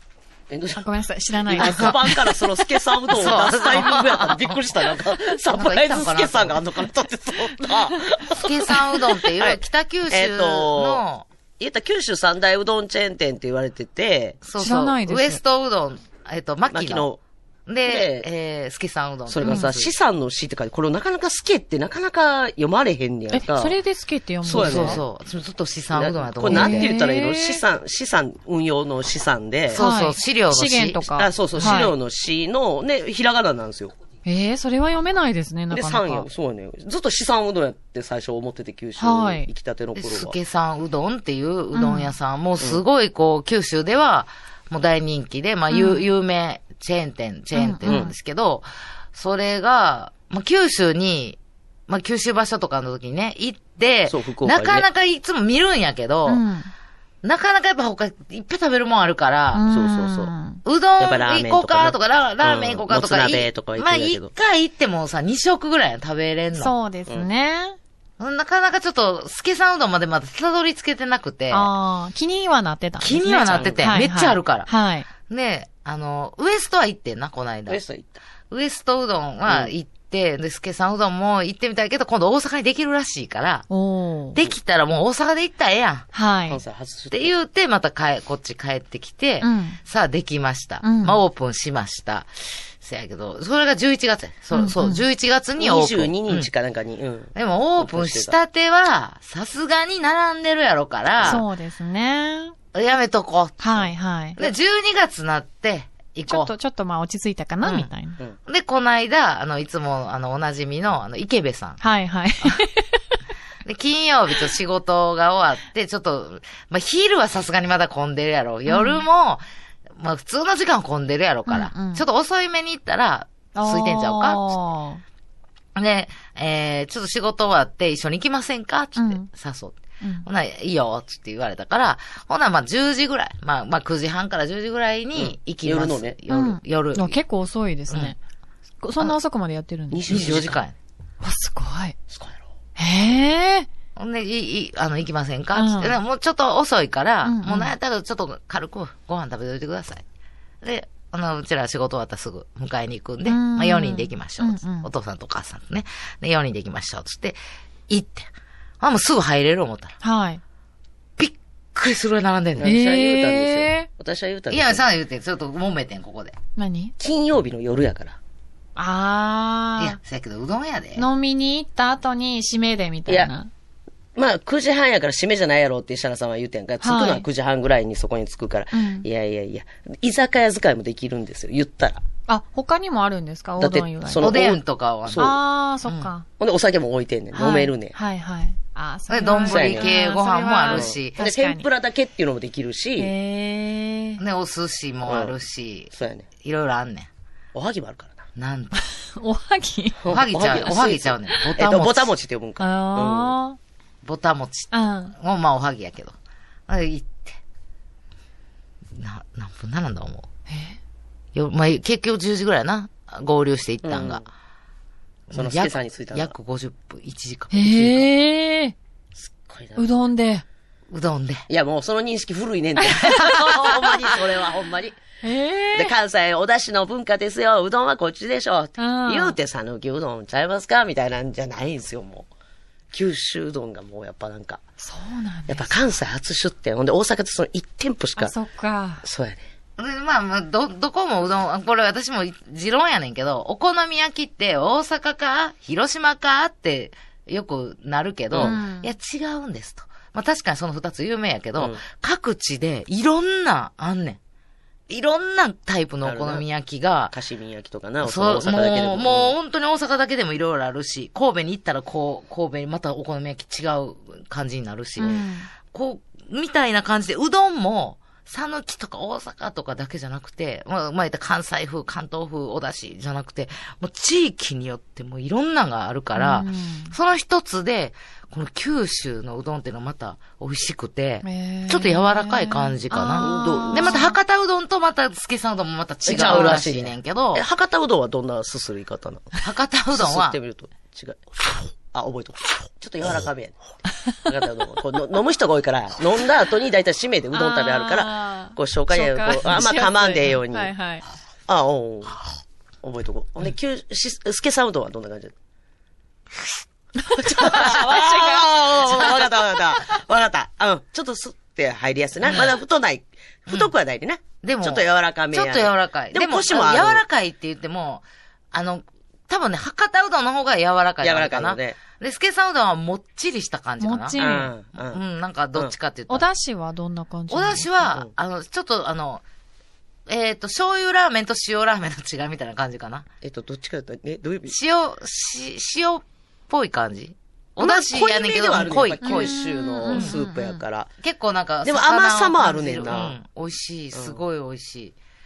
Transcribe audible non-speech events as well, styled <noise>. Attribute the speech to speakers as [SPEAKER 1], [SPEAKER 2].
[SPEAKER 1] え、どうし
[SPEAKER 2] あ
[SPEAKER 1] た
[SPEAKER 2] ごめんなさい、知らないです。
[SPEAKER 1] カバンからそのスケさんうどんを出すタイミングやったらびっくりした。なん <laughs> か、サプライズスケさんがあんのかなとってそうだ。
[SPEAKER 3] 助さんうどんってい
[SPEAKER 1] は
[SPEAKER 3] う、
[SPEAKER 1] い
[SPEAKER 3] 北九州
[SPEAKER 1] えっ
[SPEAKER 3] の
[SPEAKER 1] と、言ったら九州三大うどんチェーン店って言われてて、
[SPEAKER 3] そうそう。
[SPEAKER 2] 知らないです
[SPEAKER 3] ウエストうどん、えっと、マ
[SPEAKER 1] 牧
[SPEAKER 3] キの。
[SPEAKER 1] の、
[SPEAKER 3] で、えー、スケさんうどん。
[SPEAKER 1] それがさ、資産の死って書いて、これなかなかスケってなかなか読まれへんねや
[SPEAKER 2] え、
[SPEAKER 1] んか。
[SPEAKER 2] それでスケって読む
[SPEAKER 1] そうやね
[SPEAKER 3] そうそう。私もずっと資産うどんやと
[SPEAKER 1] こ
[SPEAKER 3] 思
[SPEAKER 1] れな
[SPEAKER 3] う。
[SPEAKER 1] んて言ったらいい
[SPEAKER 2] へ
[SPEAKER 1] の
[SPEAKER 2] ー
[SPEAKER 1] 資産、資産運用の資産で、
[SPEAKER 3] そうそう、
[SPEAKER 2] はい
[SPEAKER 3] 資料の資
[SPEAKER 2] 資源とか
[SPEAKER 1] あそうそう、資
[SPEAKER 2] はい
[SPEAKER 1] 料の資の、ね、ひらがななんですよ。
[SPEAKER 2] えー、それは読めないですね、な
[SPEAKER 1] で、
[SPEAKER 2] かな
[SPEAKER 1] 三や
[SPEAKER 2] か。
[SPEAKER 1] そうやね。ずっと資産うどんやって最初思ってて、九州
[SPEAKER 2] はい
[SPEAKER 1] 行きたての
[SPEAKER 3] で
[SPEAKER 1] 頃
[SPEAKER 3] す
[SPEAKER 1] は。
[SPEAKER 3] けさんうどんっていううどん屋さん、もうすごいこう、九州ではもう大人気で、まあ、有
[SPEAKER 2] うん
[SPEAKER 3] 有名チェーン店、チェーン店
[SPEAKER 2] うん
[SPEAKER 3] なんですけど、それが、まあ、九州に、まあ、九州場所とかの時にね、行って、
[SPEAKER 1] そう福岡
[SPEAKER 3] な
[SPEAKER 1] ね
[SPEAKER 3] かなかいつも見るんやけど、
[SPEAKER 2] うん
[SPEAKER 3] なかなかやっぱ他いっぱい食べるもんあるから、
[SPEAKER 1] そうそうそうん
[SPEAKER 3] うどん
[SPEAKER 1] やっぱラーメ
[SPEAKER 3] 行
[SPEAKER 1] ン
[SPEAKER 3] ことう
[SPEAKER 1] かな
[SPEAKER 3] かとか、ララーメン行こうかとか、
[SPEAKER 1] うんもつ鍋とか
[SPEAKER 3] い
[SPEAKER 1] 行く
[SPEAKER 3] まあ
[SPEAKER 1] んやけ
[SPEAKER 3] 一
[SPEAKER 1] ど
[SPEAKER 3] 回行ってもさ、二食ぐらいは食べれんの。
[SPEAKER 2] そうですね。
[SPEAKER 3] なかなかちょっと、スケさんうどんまでまだたどり着けてなくて、
[SPEAKER 2] ああ、気にはなってたんですね。
[SPEAKER 3] 気にはなってて
[SPEAKER 2] はいはい
[SPEAKER 3] めっちゃあるから
[SPEAKER 2] はい。
[SPEAKER 3] ねえ、あの、ウエストは行ってんな、この間。
[SPEAKER 1] ウエスト行った。
[SPEAKER 3] ウエストうどんは行って、で、スケさんうどんも行ってみたいけど、今度大阪にできるらしいから、
[SPEAKER 2] おー。
[SPEAKER 3] できたらもう大阪で行ったらええやん。っ
[SPEAKER 2] はい。
[SPEAKER 1] 関西外してて。
[SPEAKER 3] 言うて、また帰、こっち帰ってきて、
[SPEAKER 2] うん
[SPEAKER 3] さあできました。
[SPEAKER 2] うん
[SPEAKER 3] まあオープンしました。せやけど、それが11月やそう、
[SPEAKER 2] うんうん
[SPEAKER 3] そう、11月にオープン。
[SPEAKER 1] 22日かなんかに、うん。
[SPEAKER 3] でも、オープンしたては、さすがに並んでるやろから、
[SPEAKER 2] そうですね。
[SPEAKER 3] やめとこう。
[SPEAKER 2] はい、はい。
[SPEAKER 3] で、12月になって、行
[SPEAKER 2] ちょ
[SPEAKER 3] こ
[SPEAKER 2] っ
[SPEAKER 3] う
[SPEAKER 2] と、。ちょっとまあ落ち着いたかな、
[SPEAKER 3] うん
[SPEAKER 2] みたいな。
[SPEAKER 3] で、この間、あの、いつも、あの、おなじみの、あの、池部さん。
[SPEAKER 2] は
[SPEAKER 3] <laughs>
[SPEAKER 2] い、はい。
[SPEAKER 3] で、金曜日と仕事が終わって、ちょっと、まあ、昼はさすがにまだ混んでるやろ。夜も、まあ、普通の時間は混んでるやろから、
[SPEAKER 2] うんうん
[SPEAKER 3] ちょっと遅い目に行ったら、空いてんちゃうか
[SPEAKER 2] か
[SPEAKER 3] で、えー、ちょっと仕事終わって一緒に行きませんかつって、
[SPEAKER 2] うん
[SPEAKER 3] 誘って。
[SPEAKER 2] うん
[SPEAKER 3] ほな、いいよ、つって言われたから、ほな、まあ、10時ぐらい、まあ、まあ、9時半から10時ぐらいに行きます。
[SPEAKER 1] うん夜のね
[SPEAKER 3] 夜、
[SPEAKER 2] うん
[SPEAKER 3] 夜。
[SPEAKER 2] あ結構遅いですね。そんな遅くまでやってるんです
[SPEAKER 1] 24
[SPEAKER 3] 24時間。
[SPEAKER 2] わ、すごい。
[SPEAKER 1] すごいやろ。
[SPEAKER 2] へえ。
[SPEAKER 3] ほんで、いい、あの、行きませんか
[SPEAKER 2] うん
[SPEAKER 3] つって、でももうちょっと遅いから、
[SPEAKER 2] うんうん
[SPEAKER 3] もうなんやったらちょっと軽くご飯食べといてください。で、あの、うちら仕事終わったらすぐ迎えに行くんで、
[SPEAKER 2] うん
[SPEAKER 3] まあ4人で行きましょう、つって
[SPEAKER 2] うんうん
[SPEAKER 3] お父さんとお母さんとね。で、4人で行きましょう。つって、行って。あ、もうすぐ入れる思ったら。
[SPEAKER 2] はい。
[SPEAKER 3] びっくりするぐらい並んでん
[SPEAKER 1] 私
[SPEAKER 3] の
[SPEAKER 1] は
[SPEAKER 3] よ。
[SPEAKER 2] え
[SPEAKER 1] 言うたんですよ。
[SPEAKER 2] え
[SPEAKER 1] 私は言うたん
[SPEAKER 3] い
[SPEAKER 1] ですよ。
[SPEAKER 3] や、さあ言うて、ちょっと揉めてん、ここで。
[SPEAKER 2] 何
[SPEAKER 1] 金曜日の夜やから。
[SPEAKER 3] い
[SPEAKER 2] あ
[SPEAKER 3] や、せやけど、うどんやで
[SPEAKER 2] あ。。飲みに行った後に締めでみたい
[SPEAKER 1] い
[SPEAKER 2] な。
[SPEAKER 1] まあ、9時半やから締めじゃないやろって石原さんは言うてんから、着くの
[SPEAKER 2] は
[SPEAKER 1] はい9時半ぐらいにそこに着くから、
[SPEAKER 2] うん
[SPEAKER 1] いやいやいや、居酒屋使いもできるんですよ、言ったら。
[SPEAKER 2] あ、他にもあるんですかお
[SPEAKER 1] だって
[SPEAKER 2] どん以外。
[SPEAKER 1] その
[SPEAKER 3] おでんとかは。
[SPEAKER 1] そう
[SPEAKER 2] ああ、そっか。
[SPEAKER 1] ほんで、お酒も置いてんねん。
[SPEAKER 2] はい
[SPEAKER 1] 飲めるねん。
[SPEAKER 2] はいはい。ああ、それは
[SPEAKER 3] 丼
[SPEAKER 1] 系
[SPEAKER 3] ご飯もあるし
[SPEAKER 2] そ
[SPEAKER 1] で、
[SPEAKER 2] れは確か
[SPEAKER 1] 天
[SPEAKER 2] に
[SPEAKER 1] ぷ。らだけっていうのもできるし、
[SPEAKER 2] へえ。
[SPEAKER 3] ね、お寿司もあるし、
[SPEAKER 1] そうやねん。
[SPEAKER 3] いろいろあんね
[SPEAKER 1] おはぎもあるからな。
[SPEAKER 3] ん。なんと。
[SPEAKER 2] おはぎ
[SPEAKER 3] おはぎちゃう、おはぎちゃうねん。
[SPEAKER 1] えっと、ぼ
[SPEAKER 3] ぼ
[SPEAKER 1] た
[SPEAKER 3] た
[SPEAKER 1] も
[SPEAKER 3] もち。
[SPEAKER 1] ちって呼ぶんか。
[SPEAKER 2] あ
[SPEAKER 3] ぼたもち
[SPEAKER 2] あ。うん。
[SPEAKER 3] もうまあおはぎやけど。あ行って。な、何分並んだ思うよ、まあ結局10時ぐらいやな。合流して行ったんが。
[SPEAKER 1] その
[SPEAKER 3] もう
[SPEAKER 1] 助
[SPEAKER 3] 約
[SPEAKER 1] さんに着いたのが
[SPEAKER 3] 約50分、1時間。1時
[SPEAKER 2] へえ。
[SPEAKER 1] これな
[SPEAKER 2] うどんで。
[SPEAKER 3] 間うどんで。
[SPEAKER 1] いや、もうその認識古いねんて。ほんまに、それはほんまに。
[SPEAKER 2] へ
[SPEAKER 1] で、
[SPEAKER 2] え。
[SPEAKER 1] 関西、お出汁の文化ですよ。うどんはこっちでしょ。
[SPEAKER 2] うん
[SPEAKER 1] 言うて、さぬきうどんちゃいますかみたいなんじゃないんですよ、もう。九州うどんがもうやっぱなんか。
[SPEAKER 2] そうなん
[SPEAKER 1] や
[SPEAKER 2] で
[SPEAKER 1] っ
[SPEAKER 2] す
[SPEAKER 1] ぱ関西初出店。ほんで、大阪ってその1店舗し
[SPEAKER 2] あ、
[SPEAKER 1] か。
[SPEAKER 2] そっか。
[SPEAKER 1] そうやね。
[SPEAKER 3] でまあまあ、ど、どこもうどんあ、これ私も持論やねんけど、お好み焼きって大阪か、広島かってよくなるけど、
[SPEAKER 2] うん
[SPEAKER 3] いや違うんですと。まあ確かにその二つ有名やけど、
[SPEAKER 1] うん
[SPEAKER 3] 各地でいろんなあんねん。いろんなタイプのお好み焼きが、
[SPEAKER 1] カシミ焼きとかな、そ
[SPEAKER 3] そう
[SPEAKER 1] の大、阪だけで
[SPEAKER 3] も
[SPEAKER 1] も。
[SPEAKER 3] う、もう本当に大阪だけでもいろいろあるし、神戸に行ったらこう、神戸にまたお好み焼き違う感じになるし、
[SPEAKER 2] うん。
[SPEAKER 3] こう、みたいな感じで、うどんも、さぬきとか大阪とかだけじゃなくて、まあ、まあ、言ったら関西風、関東風、お出汁じゃなくて、もう地域によってもういろんなのがあるから、
[SPEAKER 2] うん
[SPEAKER 3] その一つで、この九州のうどんっていうのはまた美味しくて、
[SPEAKER 2] へー
[SPEAKER 3] ちょっと柔らかい感じかな
[SPEAKER 2] あー
[SPEAKER 3] で、また博多うどんとまた助さんうどんもまた違うらしいねんけど
[SPEAKER 1] え、博多うどんはどんなすする言い方なの
[SPEAKER 3] 博多うどん
[SPEAKER 1] すすっ
[SPEAKER 3] は
[SPEAKER 1] て、みると違う。あ、覚えとこうちょっと柔らかめやね。博多うどんはこうの飲む人が多いから、飲んだ後に大体締めでうどん食べあるから、
[SPEAKER 2] ら
[SPEAKER 1] こう消化にこうあんま噛まんでええように
[SPEAKER 2] はいはい。
[SPEAKER 1] あ、おうおう覚えとこう。ほんで、きゅうし、すけさんうどんはどんな感 <laughs> じだちょっと、わかったわかった。わかった。うん。ちょっとす、て入りやすいな。まだ太ない。太くはないでな。
[SPEAKER 3] でも
[SPEAKER 1] ちょっと柔らかめ
[SPEAKER 3] ちょ
[SPEAKER 1] や
[SPEAKER 3] っと柔らかい。
[SPEAKER 1] でも腰もあ
[SPEAKER 3] 柔
[SPEAKER 1] る。
[SPEAKER 3] らかいって言っても、あの、多分ね、博多うどんの方が柔らかい
[SPEAKER 1] 柔
[SPEAKER 3] のあ
[SPEAKER 1] ら
[SPEAKER 3] る
[SPEAKER 1] か
[SPEAKER 3] か
[SPEAKER 1] い
[SPEAKER 3] な。
[SPEAKER 1] のね。
[SPEAKER 3] で、スケさんうどんはもっちりした感じかな。
[SPEAKER 2] もっち
[SPEAKER 1] う
[SPEAKER 2] り
[SPEAKER 1] ん。う。
[SPEAKER 3] うんん、なんかどっちかって言
[SPEAKER 2] お
[SPEAKER 3] ったら。
[SPEAKER 2] 出汁はどんな感じ
[SPEAKER 3] お出汁
[SPEAKER 1] う
[SPEAKER 3] は
[SPEAKER 1] ん、
[SPEAKER 3] あの、ちょっとあの、えっ、と、醤油ラーメンと塩ラーメンの違いみたいな感じかな。
[SPEAKER 1] えっと、どっちかだったえ、どういう意味
[SPEAKER 3] 塩、し、塩っぽい感じ。お
[SPEAKER 1] まあ
[SPEAKER 3] 出汁やねんけ
[SPEAKER 1] 濃いめ
[SPEAKER 3] ど、
[SPEAKER 1] ではあるね
[SPEAKER 3] 濃
[SPEAKER 1] や
[SPEAKER 3] い、
[SPEAKER 1] っぱ
[SPEAKER 3] 濃
[SPEAKER 1] 九
[SPEAKER 3] い。
[SPEAKER 1] 州のスープやから。
[SPEAKER 3] 結構なんか、
[SPEAKER 1] でも
[SPEAKER 3] 魚を
[SPEAKER 1] 甘さもあるねんな
[SPEAKER 3] 感じるうん、美味しい、すごい美味しい。